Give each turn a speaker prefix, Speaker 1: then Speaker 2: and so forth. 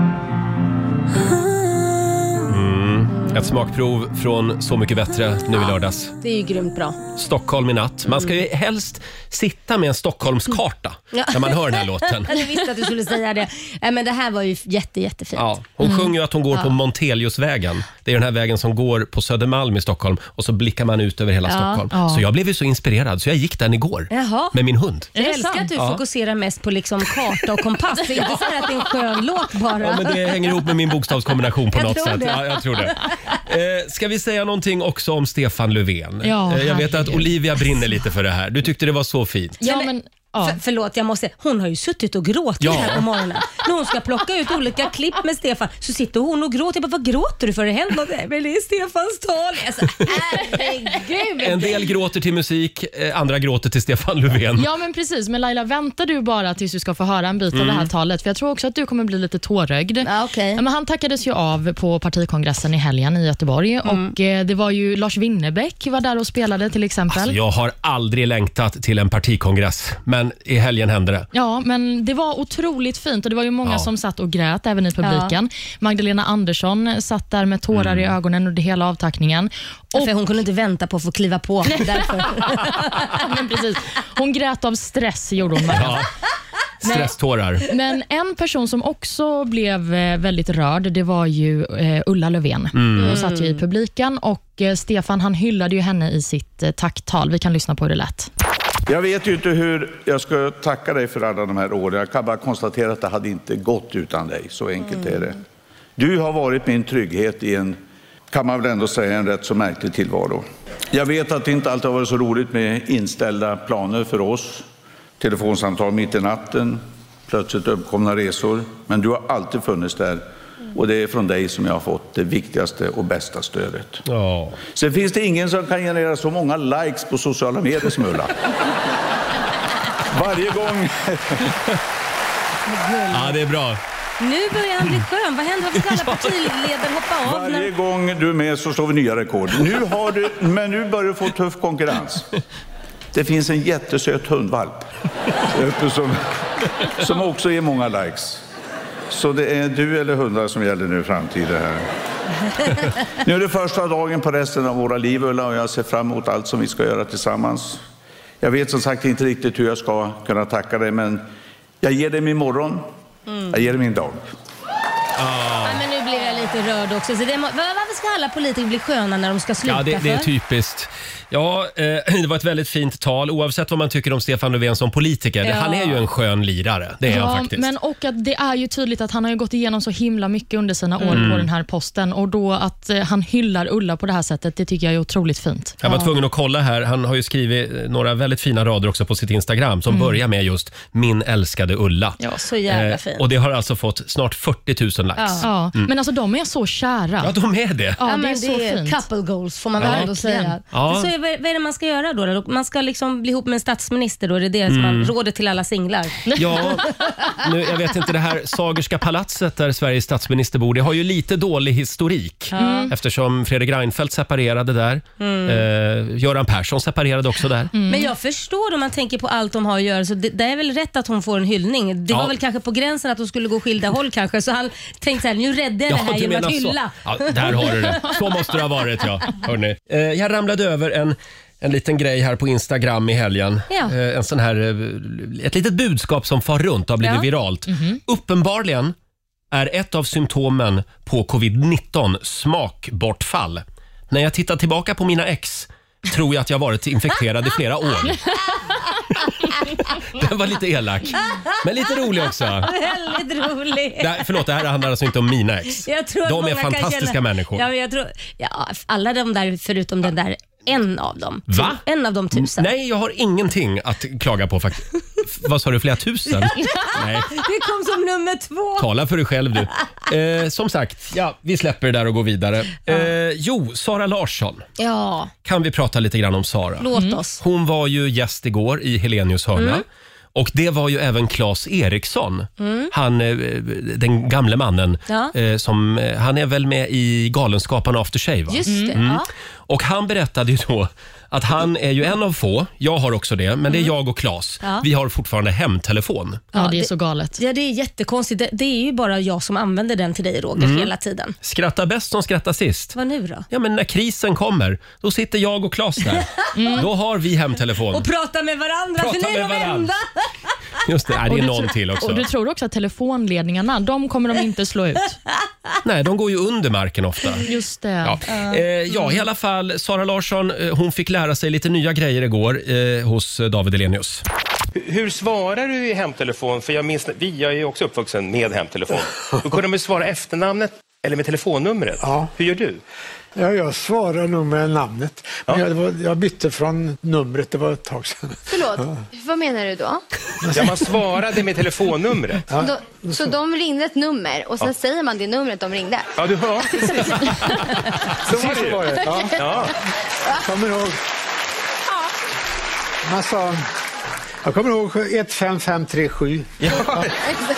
Speaker 1: Ah.
Speaker 2: Ett smakprov från Så mycket bättre nu i lördags.
Speaker 3: Det är ju grymt bra.
Speaker 2: Stockholm i natt. Man ska ju helst sitta med en Stockholmskarta
Speaker 3: Mm. Ja.
Speaker 2: när man hör den här låten.
Speaker 3: Jag visste att du skulle säga det. Nej, men det här var ju jätte, jättefint.
Speaker 2: Ja, hon sjunger ju att hon går på Monteliusvägen. Det är den här vägen som går på Södermalm i Stockholm och så blickar man ut över hela
Speaker 3: Ja.
Speaker 2: Stockholm.
Speaker 4: Ja.
Speaker 2: Så jag blev ju så inspirerad så jag gick den igår
Speaker 3: Jaha.
Speaker 2: med min hund.
Speaker 3: Jag
Speaker 4: Är det
Speaker 3: älskar
Speaker 4: sant?
Speaker 3: att du
Speaker 2: Ja.
Speaker 3: fokuserar mest på liksom karta och kompass. Det är inte så här att det är en skön låt bara.
Speaker 2: Ja, men det hänger ihop med min bokstavskombination på
Speaker 3: Jag
Speaker 2: något
Speaker 3: tror
Speaker 2: sätt.
Speaker 3: det.
Speaker 2: Ja, jag tror det. Eh, ska vi säga någonting också om Stefan Löfven?
Speaker 4: Ja,
Speaker 2: eh, jag vet att
Speaker 4: herregud.
Speaker 2: Olivia brinner lite för det här. Du tyckte det var så fint.
Speaker 4: Ja,
Speaker 3: Nej, men-
Speaker 4: men, ja.
Speaker 3: För, förlåt, jag måste Hon har ju suttit och gråtit
Speaker 2: Ja.
Speaker 3: här på morgonen. När hon ska plocka ut olika klipp med Stefan så sitter hon och gråter. Jag bara, vad gråter du för? Har Det hänt något? Nej, men det är Stefans tal. Alltså, herregud.
Speaker 2: En del gråter till musik, eh, andra gråter till Stefan Löfven.
Speaker 4: Ja, men precis. Men Laila, väntar du bara tills du ska få höra en bit av det
Speaker 2: Mm.
Speaker 4: här talet? För jag tror också att du kommer bli lite tårögd.
Speaker 3: Ja, okej.
Speaker 4: men han tackades ju av på partikongressen i helgen i Göteborg
Speaker 3: Mm.
Speaker 4: och eh, det var ju Lars Winnerbäck var där och spelade till exempel.
Speaker 2: Alltså, jag har aldrig längtat till en partikongress, men i helgen hände det.
Speaker 4: Ja, men det var otroligt fint och det var ju många
Speaker 2: Ja.
Speaker 4: som satt och grät även i publiken. Magdalena Andersson satt där med tårar i ögonen under hela avtackningen. Och,
Speaker 3: För hon kunde inte vänta på att få kliva på. Därför.
Speaker 4: men precis, hon grät av stress, gjorde hon. Magda.
Speaker 2: Ja. Stresstårar.
Speaker 4: Men en person som också blev eh, väldigt rörd, det var ju eh, Ulla Löfven. Hon satt ju i publiken och eh, Stefan han hyllade ju henne i sitt eh, tacktal. Vi kan lyssna på hur det lät.
Speaker 5: Jag vet ju inte hur jag ska tacka dig för alla de här åren. Jag kan bara konstatera att det hade inte gått utan dig. Så enkelt är det. Du har varit min trygghet i en, kan man väl ändå säga, en rätt så märklig tillvaro. Jag vet att det inte alltid har varit så roligt med inställda planer för oss. Telefonsamtal mitt i natten, plötsligt uppkomna resor. Men du har alltid funnits där. Och det är från dig som jag har fått det viktigaste och bästa stödet.
Speaker 2: Ja.
Speaker 5: Sen finns det ingen som kan generera så många likes på sociala medier som Ulla. Varje gång...
Speaker 2: ja, det är bra.
Speaker 3: Nu börjar han bli skön. Vad händer? Varför ska alla partiledare hoppa av?
Speaker 5: Varje
Speaker 3: När...
Speaker 5: gång du är med så slår vi nya rekord. Nu har du, men nu börjar du få tuff konkurrens. Det finns en jättesöt hundvalp uppe som, som också ger många likes. Så det är du eller hundar som gäller nu i framtiden här. Nu är det första dagen på resten av våra liv Ulla och jag ser fram emot allt som vi ska göra tillsammans. Jag vet som sagt inte riktigt hur jag ska kunna tacka dig men jag ger dig min morgon, jag ger dig min dag.
Speaker 3: Ja, men nu blev jag lite rörd också. Så det må... Va- Varför ska alla politiker bli sköna när de ska sluta?
Speaker 2: Ja, det, det är
Speaker 3: för?
Speaker 2: typiskt. Ja, eh, det var ett väldigt fint tal oavsett vad man tycker om Stefan Löfven som politiker.
Speaker 4: Ja.
Speaker 2: Han är ju en skön lirare, det är han faktiskt.
Speaker 4: men och att det är ju tydligt att han har ju gått igenom så himla mycket under sina år
Speaker 2: Mm.
Speaker 4: på den här posten och då att eh, han hyllar Ulla på det här sättet, det tycker jag är otroligt fint.
Speaker 2: Jag var tvungen att kolla här. Han har ju skrivit eh, några väldigt fina rader också på sitt Instagram som börjar med just “Min älskade Ulla”.
Speaker 3: Mm. Ja, så jävla
Speaker 2: Eh,
Speaker 3: fint.
Speaker 2: Och det har alltså fått snart 40 000 likes. Ja,
Speaker 4: Ja, men alltså de är så kära. Ja,
Speaker 2: de är det.
Speaker 4: det är
Speaker 3: men
Speaker 4: så fint.
Speaker 3: couple goals får man väl ändå
Speaker 4: Verkligen.
Speaker 3: säga.
Speaker 2: Ja.
Speaker 3: Så är, vad vad är det man ska göra då? då? Man ska liksom bli ihop med en statsminister då? Är det det som
Speaker 2: Mm.
Speaker 3: man råder till alla singlar?
Speaker 2: Ja, nu, jag vet inte, det här Sagerska palatset där Sveriges statsminister bor, det har ju lite dålig historik eftersom Fredrik Reinfeldt separerade där. Eh, Göran Persson separerade också där.
Speaker 3: Men jag förstår om man tänker på allt de har att göra, så det, det är väl rätt att hon får en hyllning. Det
Speaker 2: Ja.
Speaker 3: var väl kanske på gränsen att de skulle gå skilda håll kanske, så han tänkte såhär, nu räddar jag det här
Speaker 2: du
Speaker 3: genom att
Speaker 2: menar
Speaker 3: hylla.
Speaker 2: Så. Ja, där har du det. Så måste det ha varit, ja. Hörrni. Eh, jag ramlade över en, en liten grej här på Instagram i helgen.
Speaker 3: Ja.
Speaker 2: Eh, en sån här, eh, ett litet budskap som far runt och har blivit
Speaker 3: Ja. Mhm.
Speaker 2: viralt. Uppenbarligen är ett av symptomen på covid-19 smakbortfall. När jag tittar tillbaka på mina ex tror jag att jag varit infekterad i flera år. Den var lite elak, men lite rolig också.
Speaker 3: Väldigt roligt.
Speaker 2: Det här, förlåt, det här handlar alltså inte om mina ex.
Speaker 3: Jag tror att
Speaker 2: De
Speaker 3: många
Speaker 2: är
Speaker 3: kan
Speaker 2: fantastiska
Speaker 3: känna,
Speaker 2: människor.
Speaker 3: Ja, men jag tror, ja, alla de där förutom den där, en av dem.
Speaker 2: Va?
Speaker 3: En av de tusen.
Speaker 2: Nej, jag har ingenting att klaga på faktiskt. F- Vad sa du, flera tusen? Nej,
Speaker 3: Det kom som nummer två.
Speaker 2: tala för dig själv du. Eh, som sagt, ja, vi släpper det där och går vidare. Eh, jo, Sara Larsson.
Speaker 3: Ja,
Speaker 2: Kan vi prata lite grann om Sara?
Speaker 3: låt oss.
Speaker 2: Hon var ju gäst igår i Helenius hörna.
Speaker 3: Mm.
Speaker 2: Och det var ju även Claes Eriksson, han, eh, den gamle mannen.
Speaker 3: Mm. Ja.
Speaker 2: Eh, som, eh, han är väl med i Galenskaparna After Shave? Va?
Speaker 3: Just det. Ja.
Speaker 2: Och han berättade ju då att han är ju en av få, jag har också det, men det är jag och Claes.
Speaker 3: Ja.
Speaker 2: Vi har fortfarande hemtelefon.
Speaker 4: Ja, det är
Speaker 3: det-
Speaker 4: så galet.
Speaker 3: ja, det är jättekonstigt. Det, det är ju bara jag som använder den till dig Roger hela tiden.
Speaker 2: Skratta bäst som skrattar sist.
Speaker 3: Mm. Vad nu då?
Speaker 2: Ja, men när krisen kommer, då sitter jag och Claes där. Då har vi hemtelefon.
Speaker 3: Och prata med varandra,
Speaker 2: Prata
Speaker 3: för ni är
Speaker 2: med
Speaker 3: de
Speaker 2: varandra.
Speaker 3: enda.
Speaker 2: Just det, nej, det är
Speaker 4: du
Speaker 2: någon
Speaker 4: tro-
Speaker 2: till också.
Speaker 4: Och du tror också att telefonledningarna, de kommer de inte slå ut.
Speaker 2: Nej, de går ju under marken ofta.
Speaker 4: Just det.
Speaker 2: Ja. Eh, ja, i alla fall. Sara Larsson eh, hon fick lära sig lite nya grejer igår eh, hos eh, David Elenius.
Speaker 6: Hur svarar du i hemtelefon? För jag minns, vi, jag är ju också uppvuxen med hemtelefon. Då kunde man ju svara efternamnet eller med telefonnumret.
Speaker 7: Ja.
Speaker 6: Hur gör du?
Speaker 7: Ja, jag svarar nog med namnet. Men
Speaker 6: Ja.
Speaker 7: jag, det var, jag bytte från numret, det var ett tag sedan.
Speaker 8: Förlåt, vad menar du då?
Speaker 6: Ja, man svarade med telefonnumret.
Speaker 8: då så de ringde ett nummer och sen säger man det numret de ringde?
Speaker 6: Ja, du hör. Precis. Så var det
Speaker 7: Så
Speaker 6: ju.
Speaker 7: var det. Ja,
Speaker 6: Ja.
Speaker 7: kommer ihåg. Man sa, jag kommer ihåg 15537.
Speaker 6: Ja.